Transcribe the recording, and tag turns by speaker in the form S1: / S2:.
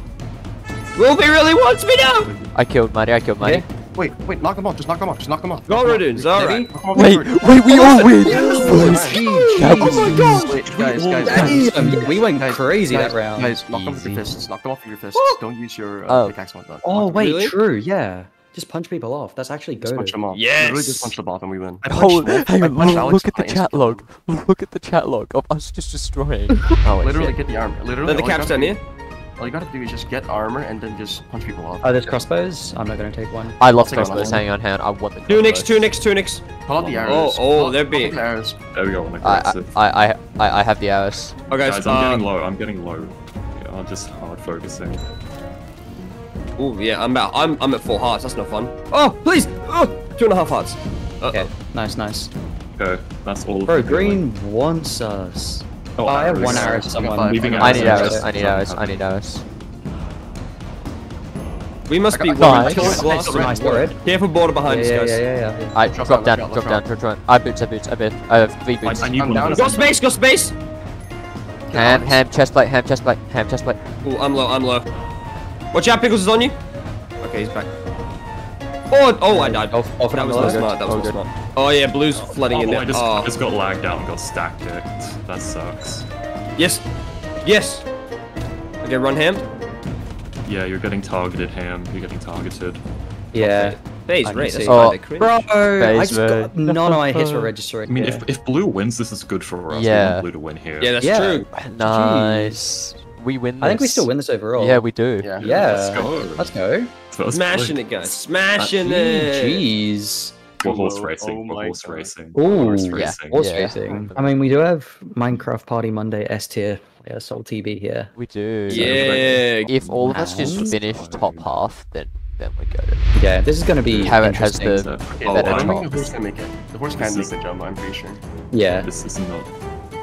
S1: Wolfie really wants me now.
S2: I killed Mighty. I killed Mighty.
S3: Okay.
S4: Wait, wait, knock them off. Just knock them off. Just knock them off.
S1: Go Radoons. All right.
S4: Knock 'em.
S2: Wait,
S4: Knock 'em off.
S2: wait, we all win.
S4: Oh my god! Guys, guys, guys,
S3: we went crazy that round.
S4: Guys, knock them off with your fists. Knock them off with your fists. Don't use your uh,
S2: Oh.
S4: pickaxe like that.
S3: Oh wait, true, yeah. Just punch people off. That's actually
S4: Just
S3: good.
S4: punch them off.
S1: Yes.
S4: Literally just punch them off and we win.
S2: Oh, hang
S4: I
S2: on,
S4: punched
S2: look,
S4: Alex
S2: look at the chat
S4: Insta.
S2: log. Look at the chat log of us just destroying. Oh,
S4: Literally
S2: shit.
S4: get the armor. Literally.
S1: Let the
S4: all you
S1: caps down here.
S4: All you gotta do is just get armor and then just punch people off.
S3: Oh, there's crossbows. I'm not gonna take one.
S2: I lost
S4: Take
S2: crossbows.
S4: one.
S2: Hang on, hang on. I want the
S1: Two nicks.
S2: crossbows.
S1: Two nicks. Two nicks.
S4: Pull out the
S1: Oh,
S4: arrows.
S1: oh,
S4: Pull out-
S1: they're big.
S4: the arrows.
S5: There we go.
S2: I,
S5: aggressive.
S2: I, I, I, I have the arrows.
S1: Oh, guys.
S5: Guys, I'm getting low. I'm getting low. Yeah, I'm just hard focusing.
S1: Oh yeah, I'm about. I'm. I'm at four hearts. That's no fun. Oh please. Oh, two and a half hearts. Uh
S3: Okay, nice, nice.
S5: Okay, that's all.
S3: Bro,
S5: the
S3: green wants us.
S5: Oh,
S3: Oh, I have one arrow to
S4: I got
S3: someone.
S5: Leaving
S4: I
S2: need
S5: arrows.
S2: arrows. I need arrows. I need arrows.
S1: We must be
S4: got-
S1: one. Kill
S3: Nice,
S1: glass
S3: nice,
S1: around. Careful border behind
S3: yeah,
S1: us, guys.
S3: yeah, yeah, yeah.
S2: I
S4: Drop
S2: drop
S4: down,
S2: down, drop down, drop down. I boots, I boots, I have boots. I have three boots.
S5: I need one
S1: Go space. Go space.
S2: Ham, ham, chest plate, ham, chest plate, ham, chest plate.
S1: Oh, I'm low. I'm low. Watch out, Pickles is on you. Okay, he's back. Oh, oh, I died.
S3: Oh, off
S1: That was
S3: another
S1: not smart. That was
S2: Oh,
S1: not smart. Oh yeah, blue's flooding oh, in
S5: Oh,
S1: there.
S5: I just,
S1: Oh,
S5: just got lagged out and got stack kicked. That sucks.
S1: yes, yes. Okay, run ham.
S5: Yeah, you're getting targeted, Ham. You're getting targeted.
S3: Yeah.
S1: Phase
S3: I
S1: rate. That's
S3: see.
S1: why
S2: Oh,
S1: they cringe.
S3: Bro, I just
S2: Phase
S3: got, none of my hits were registering.
S5: I mean,
S3: yeah.
S5: if, if blue wins, this is good for us. We
S2: Yeah.
S5: want blue to win here.
S1: Yeah, that's
S3: Yeah.
S1: true.
S2: Nice. We win this.
S3: I think we still win this overall.
S2: Yeah, we do.
S4: Yeah.
S3: Yeah.
S5: Let's go.
S3: Let's go.
S5: First
S1: Smashing
S5: play.
S1: it, guys. Uh, Smashing it.
S3: Jeez.
S5: We're horse
S4: Oh
S5: racing. Oh we're
S4: my
S5: horse
S4: God.
S5: racing.
S3: Ooh,
S5: horse
S2: yeah.
S5: racing.
S3: Horse
S2: Yeah.
S3: racing. I mean, we do have Minecraft Party Monday S tier. Yeah, Soul TB here.
S2: We do.
S1: Yeah.
S2: If all of us just finish top half, then then we go.
S3: Yeah, this is going to be
S2: Carrot has
S3: interesting.
S2: the
S5: So- oh,
S4: I don't
S5: I'm-
S4: think the horse can make it. The horse can make the jump, I'm pretty sure.
S3: Yeah.
S5: This is not